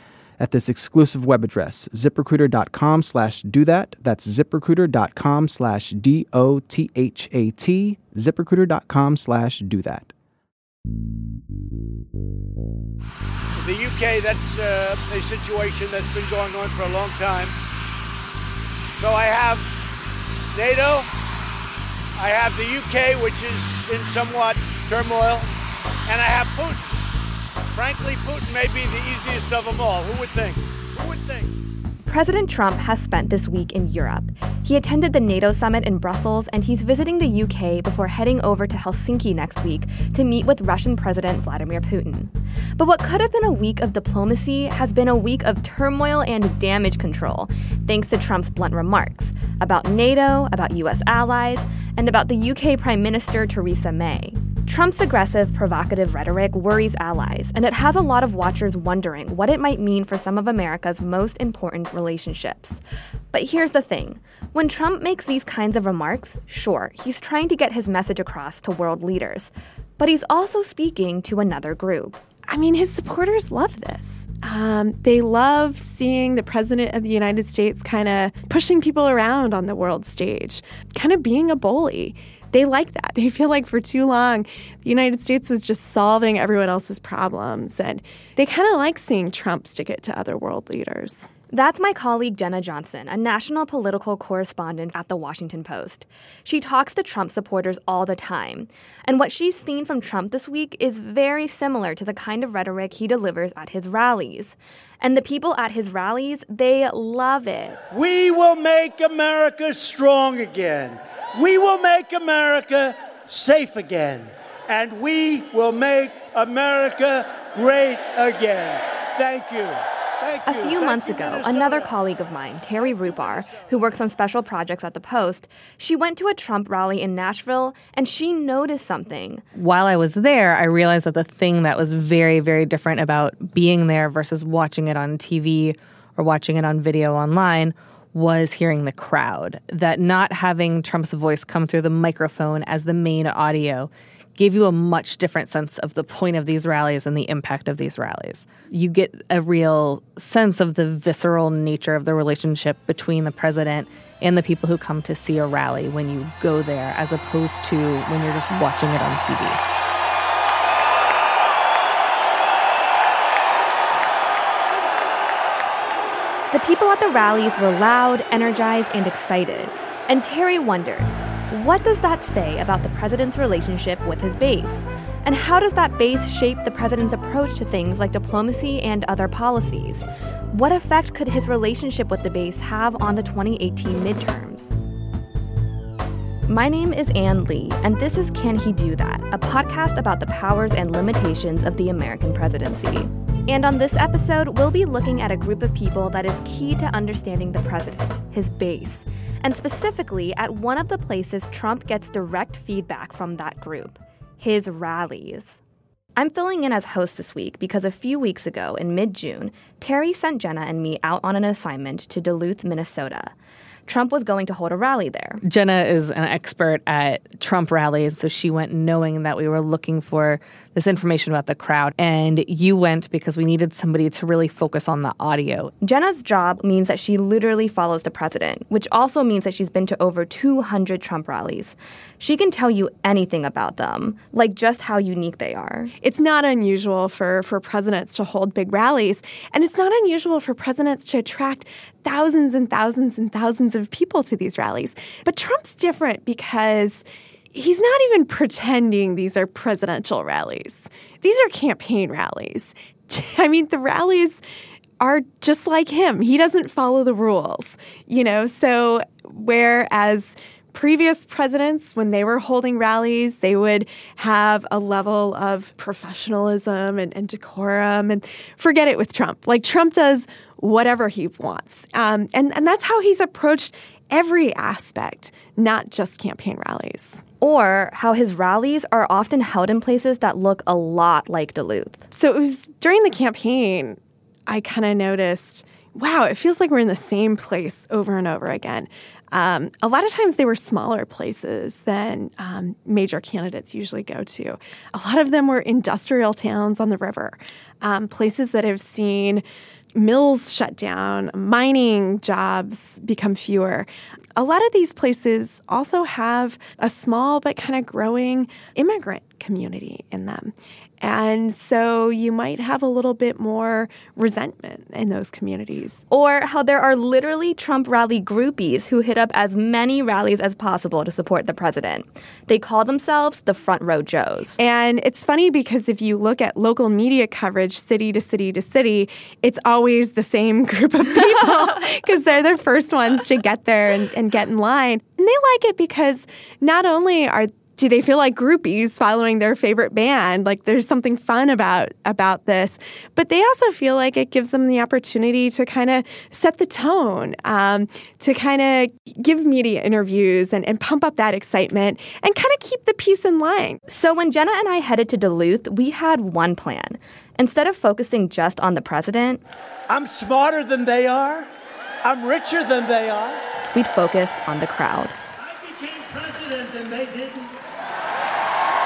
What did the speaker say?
at this exclusive web address, ziprecruiter.com slash do that. That's ziprecruiter.com slash D O T H A T, ziprecruiter.com slash do that. The UK, that's uh, a situation that's been going on for a long time. So I have NATO, I have the UK, which is in somewhat turmoil, and I have Putin. Frankly, Putin may be the easiest of them all. Who would think? Who would think? President Trump has spent this week in Europe. He attended the NATO summit in Brussels and he's visiting the UK before heading over to Helsinki next week to meet with Russian President Vladimir Putin. But what could have been a week of diplomacy has been a week of turmoil and damage control, thanks to Trump's blunt remarks about NATO, about US allies, and about the UK Prime Minister Theresa May. Trump's aggressive, provocative rhetoric worries allies, and it has a lot of watchers wondering what it might mean for some of America's most important relationships. But here's the thing when Trump makes these kinds of remarks, sure, he's trying to get his message across to world leaders, but he's also speaking to another group. I mean, his supporters love this. Um, they love seeing the president of the United States kind of pushing people around on the world stage, kind of being a bully they like that. They feel like for too long, the United States was just solving everyone else's problems. And they kind of like seeing Trump stick it to other world leaders. That's my colleague Jenna Johnson, a national political correspondent at The Washington Post. She talks to Trump supporters all the time. And what she's seen from Trump this week is very similar to the kind of rhetoric he delivers at his rallies. And the people at his rallies, they love it. We will make America strong again. We will make America safe again. And we will make America great again. Thank you. A few months ago, another colleague of mine, Terri Rupar, who works on special projects at the Post, she went to a Trump rally in Nashville and she noticed something. While I was there, I realized that the thing that was very, very different about being there versus watching it on TV or watching it on video online was hearing the crowd. That not having Trump's voice come through the microphone as the main audio gave you a much different sense of the point of these rallies and the impact of these rallies. You get a real sense of the visceral nature of the relationship between the president and the people who come to see a rally when you go there, as opposed to when you're just watching it on TV. The people at the rallies were loud, energized, and excited. And Terri wondered what does that say about the president's relationship with his base? And how does that base shape the president's approach to things like diplomacy and other policies? What effect could his relationship with the base have on the 2018 midterms? My name is Ann Lee, and this is Can He Do That, a podcast about the powers and limitations of the American presidency. And on this episode, we'll be looking at a group of people that is key to understanding the president, his base, and specifically at one of the places Trump gets direct feedback from that group his rallies. I'm filling in as host this week because a few weeks ago, in mid June, Terri sent Jenna and me out on an assignment to Duluth, Minnesota. Trump was going to hold a rally there. Jenna is an expert at Trump rallies, so she went knowing that we were looking for this information about the crowd. And you went because we needed somebody to really focus on the audio. Jenna's job means that she literally follows the president, which also means that she's been to over 200 Trump rallies. She can tell you anything about them, like just how unique they are. It's not unusual for, for presidents to hold big rallies, and it's not unusual for presidents to attract thousands and thousands and thousands of people to these rallies. But Trump's different because he's not even pretending these are presidential rallies. These are campaign rallies. I mean, the rallies are just like him. He doesn't follow the rules, you know? So, whereas previous presidents, when they were holding rallies, they would have a level of professionalism and, and decorum and forget it with Trump. Like, Trump does whatever he wants. Um, and, and that's how he's approached every aspect, not just campaign rallies. Or how his rallies are often held in places that look a lot like Duluth. So it was during the campaign, I kind of noticed wow, it feels like we're in the same place over and over again. Um, a lot of times they were smaller places than um, major candidates usually go to. A lot of them were industrial towns on the river, um, places that have seen mills shut down, mining jobs become fewer. A lot of these places also have a small but kind of growing immigrant community in them. And so you might have a little bit more resentment in those communities. Or how there are literally Trump rally groupies who hit up as many rallies as possible to support the president. They call themselves the Front Row Joes. And it's funny because if you look at local media coverage, city to city to city, it's always the same group of people because they're the first ones to get there and, and get in line. And they like it because not only are do they feel like groupies following their favorite band? Like there's something fun about about this, but they also feel like it gives them the opportunity to kind of set the tone, um, to kind of give media interviews and, and pump up that excitement and kind of keep the peace in line. So when Jenna and I headed to Duluth, we had one plan. Instead of focusing just on the president, I'm smarter than they are. I'm richer than they are. We'd focus on the crowd. I became president and they didn't.